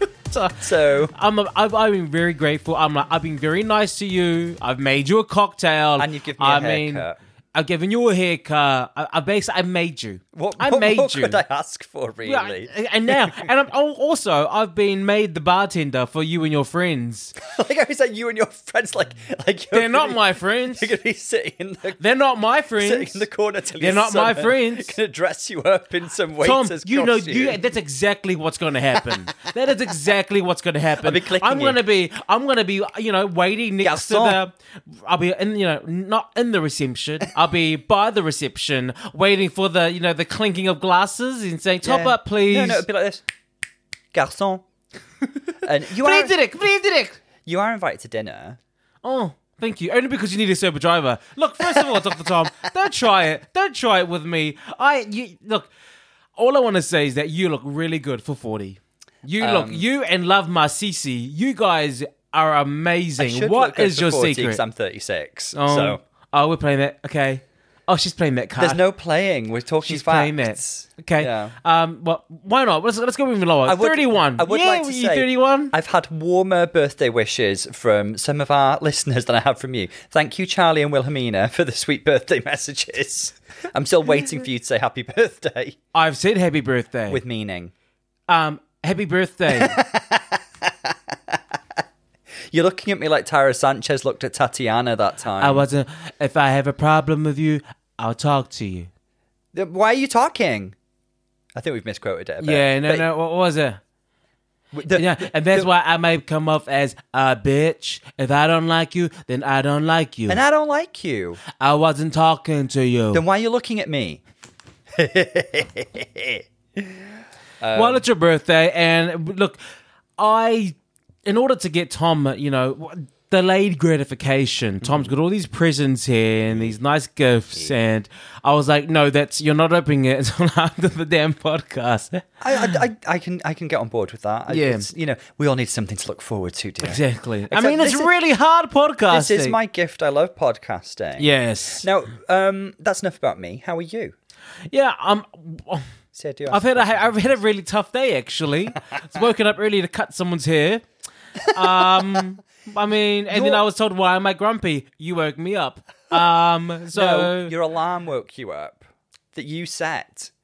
So- so, I'm, a, I've, I've been very grateful. I'm, like, I've been very nice to you. I've made you a cocktail, And you've given me I a haircut. I've given you a haircut. I, I basically, I made you. what, I what made more you. could I ask for, Yeah, really? I- and now, and I'm al- also, I've been made the bartender for you and your friends. like, I was like, you and your friends, like, like you're They're not gonna- my friends. You're going to be sitting in the, They're not my sitting friends. in the corner till They're your not my son friends. Gonna dress you up in Tom, some waiter's you know, costume. you that's exactly what's going to happen. that is exactly what's going to happen. I'll be clicking I'm you. going to be, I'm going to be, you know, waiting next to Garçon. the, I'll be in, you know, not in the reception. I'll be by the reception, waiting for the, you know, the clinking of glasses and saying, top Yeah. up, please. No, no, it'd be like this. Garçon. and you are, please did it, please did it. you are invited to dinner. Oh, thank you. Only because you need a sober driver. Look, first of all, Dr. Tom, don't try it. Don't try it with me. I you, look. All I want to say is that you look really good for forty. You look, Um, you and Love Marcisi, you guys are amazing. Should look What good is for your 40, 'cause secret? I'm 36. Um, so. oh, we're playing that. Okay. Oh, she's playing that card. There's no playing. We're talking She's facts. playing it. Okay. Yeah. Um. Well, why not? Let's let's go even lower. I would- Thirty-one. I would yeah, like to you say thirty-one. I've had warmer birthday wishes from some of our listeners than I have from you. Thank you, Charlie and Wilhelmina, for the sweet birthday messages. I'm still waiting for you to say happy birthday I've said happy birthday. with meaning. um, happy birthday. You're looking at me like Tyra Sanchez looked at Tatiana that time. I wasn't. If I have a problem with you, I'll talk to you. Why are you talking? I think we've misquoted it. A bit. Yeah, no, But no. What was it? w- the- Yeah, and that's the- why I may come off as a bitch. If I don't like you, then I don't like you. And I don't like you. I wasn't talking to you. Then why are you looking at me? well, it's your birthday, and look, I, in order to get Tom, you know, w- delayed gratification. Tom's got all these presents here and these nice gifts, and I was like, no, that's you're not opening it until after the damn podcast. I, I, I, I can I can get on board with that. I- Ah. Yeah. it's- you know, we all need something to look forward to, dear. Exactly. I Except mean, it's this is- really hard podcasting. This is my gift. I love podcasting. Yes. Now, um, that's enough about me. How are you? yeah. Um. Sir, do you I've ask had a, questions? I've had a really tough day actually. I've woken up early to cut someone's hair. Um. I mean, and then You're- I was told, "Why am I grumpy? You woke me up." Um. No, So your alarm woke you up that you set.